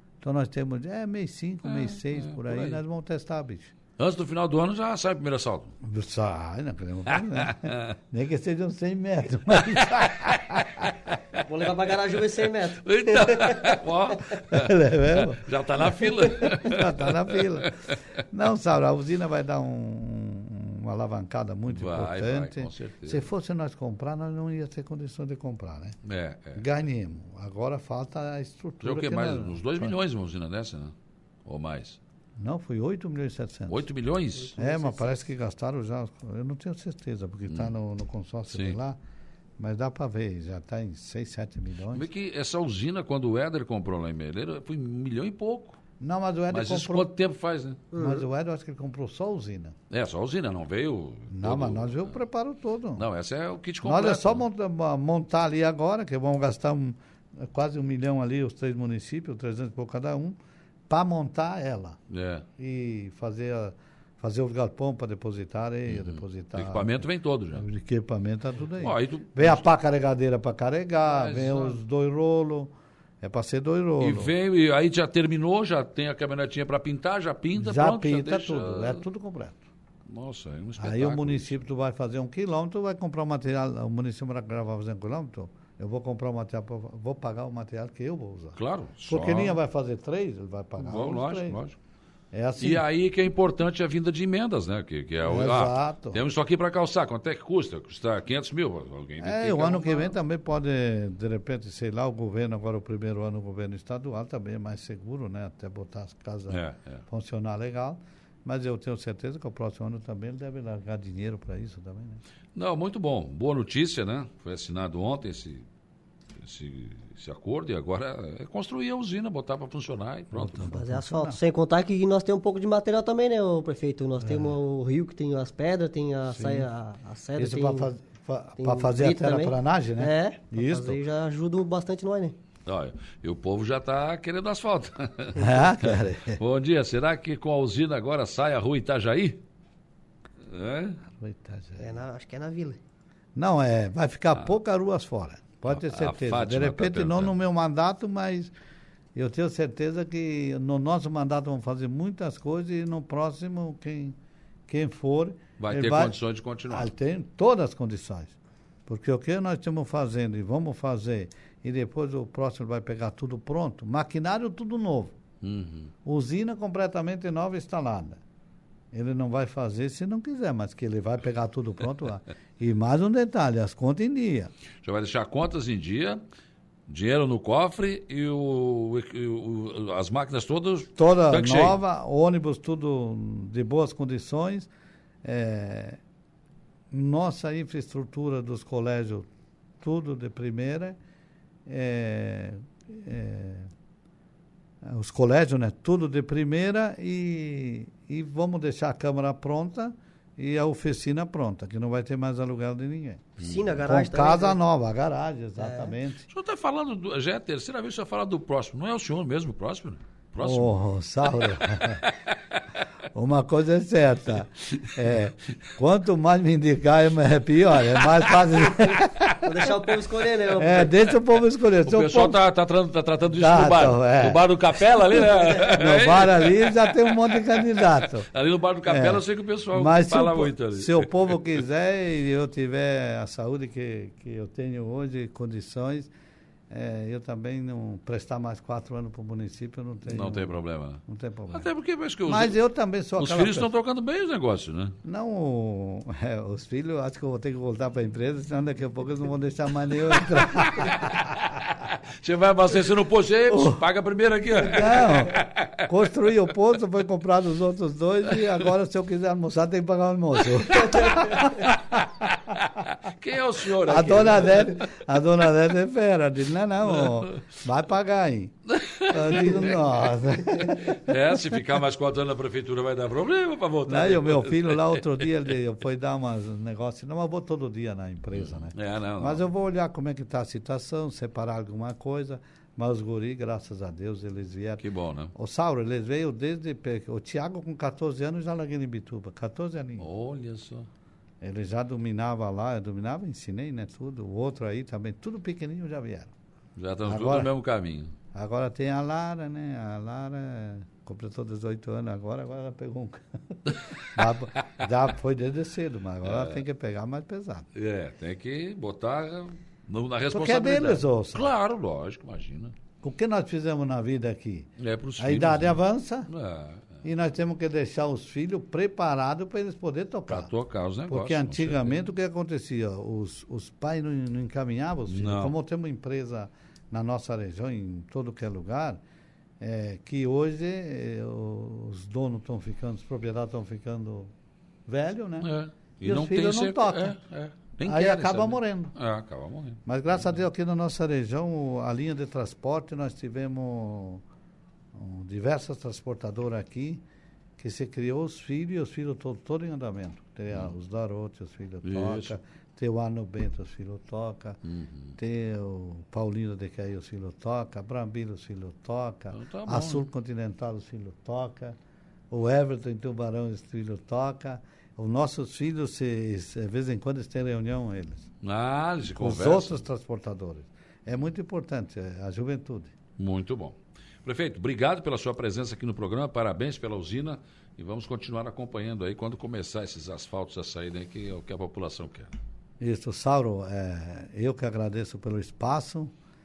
Então nós temos, é, mês 5, mês 6, é, por, por aí, aí. nós vamos testar, bicho. Antes do final do ano já sai o primeiro assalto. né? Sai, não queremos fazer. Nem que sejam 100 metros. mas- Vou levar pra garagem ver 100 metros. Então, ó, É mesmo? já tá na fila. Já tá na fila. Não, Saura, a usina vai dar um- uma alavancada muito Vai, vai, importante. com certeza. Se fosse nós comprar, nós não ia ter condição de comprar, né? É, é. Ganhemos. Agora falta a estrutura. Foi o que mais? nós- Uns 2 milhões uma usina dessa, né? Ou mais? Não, foi 8 milhões e 700. 8 milhões? É, mas parece que gastaram já. os- Eu não tenho certeza, porque está no, no consórcio Hum. Sim. de lá. Mas dá para ver, já está em 6, 7 milhões. Vê é que essa usina, quando o Éder comprou lá em Meleiro, foi um milhão e pouco. Não, mas o Ed Mas isso comprou. quanto tempo faz, né? Mas o Ed, eu acho que ele comprou só a usina. É, só a usina, não veio. Não, todo- é. mas nós vimos o preparo todo. Não, essa é o kit completo. Nós é só né? monta- montar, ali agora, que vão gastar um- quase um milhão ali, os três municípios, 300 por cada um, para montar ela É. e fazer, a- fazer os galpões para depositar areia, O depositar. Uhum. equipamento vem todo já. O equipamento tá tudo Tá. aí. Ó, aí tu- Vem a pá carregadeira para carregar, Mas, vem ó. os dois rolos. É para ser dois E rolos. veio, e aí já terminou, já tem a caminhonetinha para pintar, já pinta, Já pronto, pinta já deixa... tudo, é tudo completo. Nossa, é um espetáculo. Aí o município tu vai fazer um quilômetro, vai comprar o material, o município vai gravar fazer um quilômetro, eu vou comprar o material, pra- vou pagar o material que eu vou usar. Claro, só... Porque ninguém vai fazer três, ele vai pagar Bom, os lógico, três. lógico. É assim. E aí que é importante a vinda de emendas, né? Que, que é o, Exato. Ah, temos isso aqui para calçar. Quanto é que custa? Custa 500 mil. Alguém tem é, o ano que arrumar. vem também pode, de repente, sei lá, o governo, agora o primeiro ano, o governo estadual também é mais seguro, né? Até botar as casas É, é. funcionar legal. Mas eu tenho certeza que o próximo ano também ele deve largar dinheiro para isso também, né? Não, muito bom. Boa notícia, né? Foi assinado ontem esse, esse, esse acordo e agora é construir a usina, botar para funcionar e pronto. Fazer asfalto. Sem contar que nós temos um pouco de material também, né, ô prefeito? É. Nós temos o rio que tem as pedras, tem a, saia, a, a cedra. isso tem- um- para faz, fa- tem pra o fazer a grito também. terraplanagem, né? É, pra Isso. fazer já ajuda bastante nós, né? Olha, e o povo já está querendo asfalto. É, cara. bom dia. Será que com a usina agora sai a rua Itajaí? É? Coitado, é. É na- acho que é na vila. Não, é, vai ficar poucas ruas fora. Ah. Pode A- ter a certeza. De Fátima tá repente, não perguntando. no meu mandato, mas eu tenho certeza que no nosso mandato vão fazer muitas coisas e no próximo, quem, quem for. Vai ele ter condições de continuar. Ah, tem todas as condições. Porque o que nós estamos fazendo e vamos fazer, e depois o próximo vai pegar tudo pronto, maquinário tudo novo. Uhum. Usina completamente nova instalada. Ele não vai fazer se não quiser, mas que ele vai pegar tudo pronto lá. E mais um detalhe, as contas em dia. Já vai deixar contas em dia, dinheiro no cofre e, o, e o- as máquinas todas. Toda tanque cheio. nova, ônibus tudo de boas condições. É, nossa infraestrutura dos colégios, tudo de primeira. É, é, os colégios, né? Tudo de primeira e, e vamos deixar a câmara pronta e a oficina pronta, que não vai ter mais aluguel de ninguém. Piscina, Com garagem também, casa né? nova, garagem, exatamente. O senhor está falando, do, já é a terceira vez que o senhor fala do próximo. Não é o senhor mesmo, o próximo? Próximo? Ô, Sauro, uma coisa é certa. É, quanto mais me indicar, é mais- é pior. É mais fácil. Vou deixar o povo escolher, né? ô É, deixa o povo escolher. Se O pessoal povo- tá, tá, tratando, tá tratando disso Tá, no bar. então, é. No bar do Capela ali, né? No é, bar ali já tem um monte de candidato. ali no bar do Capela É. eu sei que o pessoal Mas se fala o, po- muito ali. se o povo quiser e eu tiver a saúde que, que eu tenho hoje, condições, é, eu também não prestar mais quatro anos para o município, eu não tenho. Não tem problema. né? Não tem problema. Até porque eu acho que os, É. Mas eu também sou os aquela filhos estão tocando bem os negócios, né? Não, o- é, os filhos, acho que eu vou ter que voltar para a empresa, senão daqui a pouco eles não vão deixar mais nem eu entrar. Você vai abastecer no posto, e, paga primeiro aqui, ó. Não, construí o posto, foi comprado os outros dois e agora se eu quiser almoçar tem que pagar o almoço. Quem é o senhor A aqui? dona Adélia, a dona Adélia é fera, diz, não, não, ó, vai pagar, hein. Eu digo, nossa. É, se ficar mais quatro anos na prefeitura vai dar problema para voltar. Não, Né, e o meu depois. filho lá outro dia, ele foi dar umas negócios, não, mas vou todo dia na empresa, né. É, não. Mas não. eu vou olhar como é que está a situação, separar alguma coisa. Mas os guri, graças a Deus, eles vieram. Que bom, né? O Sauro, eles veio desde. pe- O Tiago, com 14 anos, já larguei em Bituba. 14 aninhos. Olha só. Ele já dominava lá, eu dominava, ensinei, né? Tudo. O outro aí também, tudo pequenininho já vieram. Já estamos Agora- todos no mesmo caminho. Agora tem a Lara, né? A Lara completou 18 anos agora, agora ela pegou um. carro. já foi desde cedo, mas agora ela tem que pegar mais pesado. É, tem que botar No- Na Porque é responsabilidade. deles, ouça. Claro, lógico, imagina. O que nós fizemos na vida aqui? É pros A idade né? avança É, e nós temos que deixar os filhos preparados para eles poderem pra tocar. tocar os negócios. Porque com antigamente o que acontecia? Os, os pais não, não encaminhavam os filhos. Não. Como temos empresa na nossa região, em todo que é lugar, é, que hoje eh, o- os donos estão ficando, os proprietários estão ficando velhos, né? certeza. É. E, E os não tem filhos não cer- tocam. É, é. Nem Aí querem acaba saber. morrendo. É, acaba morrendo. Mas graças a Deus aqui na nossa região, o- a linha de transporte, nós tivemos um, diversas transportadoras aqui que se criou os filhos e os filhos todos todo em andamento. Tem a- os Darote, os filhos Uhum. Isso. toca, tem o Arno Bento, os filhos toca, Uhum. tem o Paulino de Caí, os filhos toca, Brambila, os filhos toca, Então tá bom, a Sul né? Continental, os filhos toca, o Everton em Tubarão, os filhos toca. Os nossos filhos, se, se- de vez em quando, eles têm reunião, eles Ah, eles com os conversam. outros transportadores. É muito importante é, a juventude. Muito bom. Prefeito, obrigado pela sua presença aqui no programa, parabéns pela usina e vamos continuar acompanhando aí quando começar esses asfaltos a saírem, aí, que é o que a população quer. Isso, Sauro, é, eu que agradeço pelo espaço